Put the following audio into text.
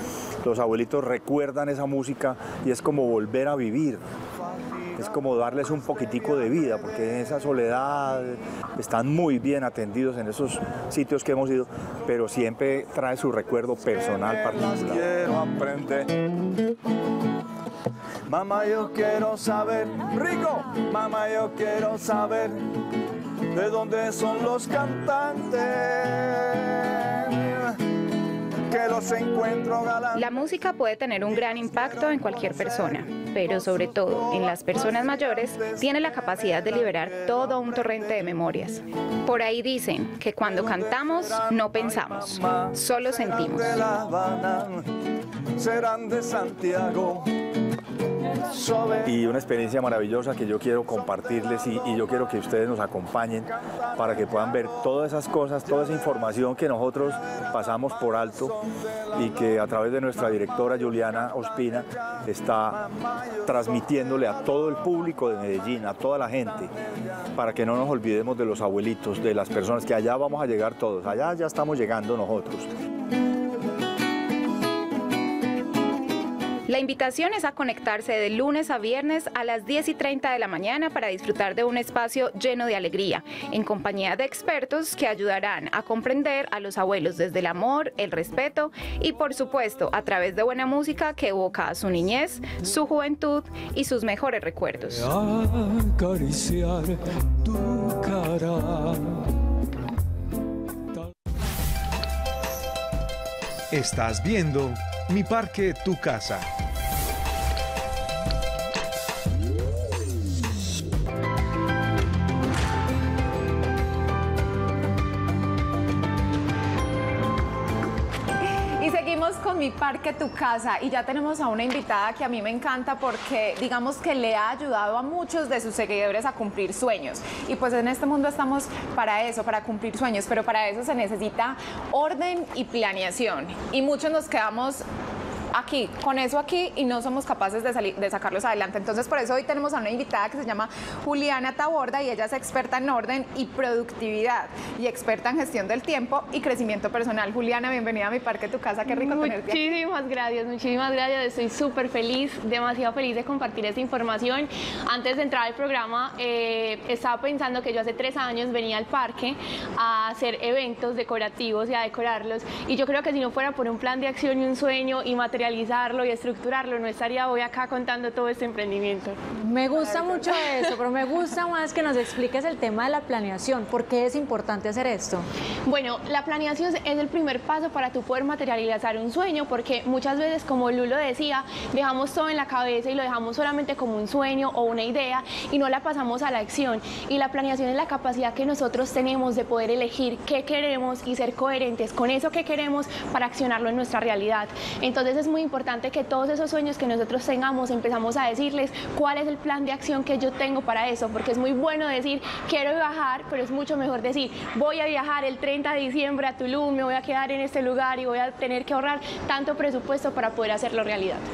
los abuelitos recuerdan esa música y es como volver a vivir. Es como darles un poquitico de vida, porque en esa soledad están muy bien atendidos en esos sitios que hemos ido, pero siempre trae su recuerdo personal particular. quiero aprender. Mamá, yo quiero saber, rico, mamá, yo quiero saber de dónde son los cantantes. La música puede tener un gran impacto en cualquier persona, pero sobre todo en las personas mayores tiene la capacidad de liberar todo un torrente de memorias. Por ahí dicen que cuando cantamos no pensamos, solo sentimos. Serán de Santiago. Y una experiencia maravillosa que yo quiero compartirles y, y yo quiero que ustedes nos acompañen para que puedan ver todas esas cosas, toda esa información que nosotros pasamos por alto y que a través de nuestra directora Juliana Ospina está transmitiéndole a todo el público de Medellín, a toda la gente, para que no nos olvidemos de los abuelitos, de las personas, que allá vamos a llegar todos, allá ya estamos llegando nosotros. La invitación es a conectarse de lunes a viernes a las 10 y 30 de la mañana para disfrutar de un espacio lleno de alegría, en compañía de expertos que ayudarán a comprender a los abuelos desde el amor, el respeto y por supuesto a través de buena música que evoca a su niñez, su juventud y sus mejores recuerdos. acariciar tu cara. Estás viendo Mi Parque, Tu Casa. Parque tu casa y ya tenemos a una invitada que a mí me encanta porque digamos que le ha ayudado a muchos de sus seguidores a cumplir sueños. Y pues en este mundo estamos para eso, para cumplir sueños, pero para eso se necesita orden y planeación. Y muchos nos quedamos aquí, con eso aquí y no somos capaces de, salir, de sacarlos adelante. Entonces por eso hoy tenemos a una invitada que se llama Juliana Taborda y ella es experta en orden y productividad y experta en gestión del tiempo y crecimiento personal. Juliana, bienvenida a mi parque, tu casa, qué rico tenerte aquí. Muchísimas gracias, muchísimas gracias. Estoy súper feliz, demasiado feliz de compartir esta información. Antes de entrar al programa, eh, estaba pensando que yo hace tres años venía al parque a hacer eventos decorativos y a decorarlos. Y yo creo que si no fuera por un plan de acción y un sueño y materializarlo y estructurarlo, no estaría hoy acá contando todo este emprendimiento. Me gusta mucho eso, pero me gusta más que nos expliques el tema de la planeación. ¿Por qué es importante hacer esto? Bueno, la planeación es el primer paso para tú poder materializar un sueño, porque muchas veces, como Lulo decía, dejamos todo en la cabeza y lo dejamos solamente como un sueño o una idea y no la pasamos a la acción. Y la planeación es la capacidad que nosotros tenemos de poder elegir qué queremos y ser coherentes con eso que queremos para accionarlo en nuestra realidad. Entonces es muy importante que todos esos sueños que nosotros tengamos empezamos a decirles cuál es el plan de acción que yo tengo para eso, porque es muy bueno decir quiero viajar, pero es mucho mejor decir voy a viajar el 30 de diciembre a Tulum, me voy a quedar en este lugar y voy a tener que ahorrar tanto presupuesto para poder hacerlo realidad.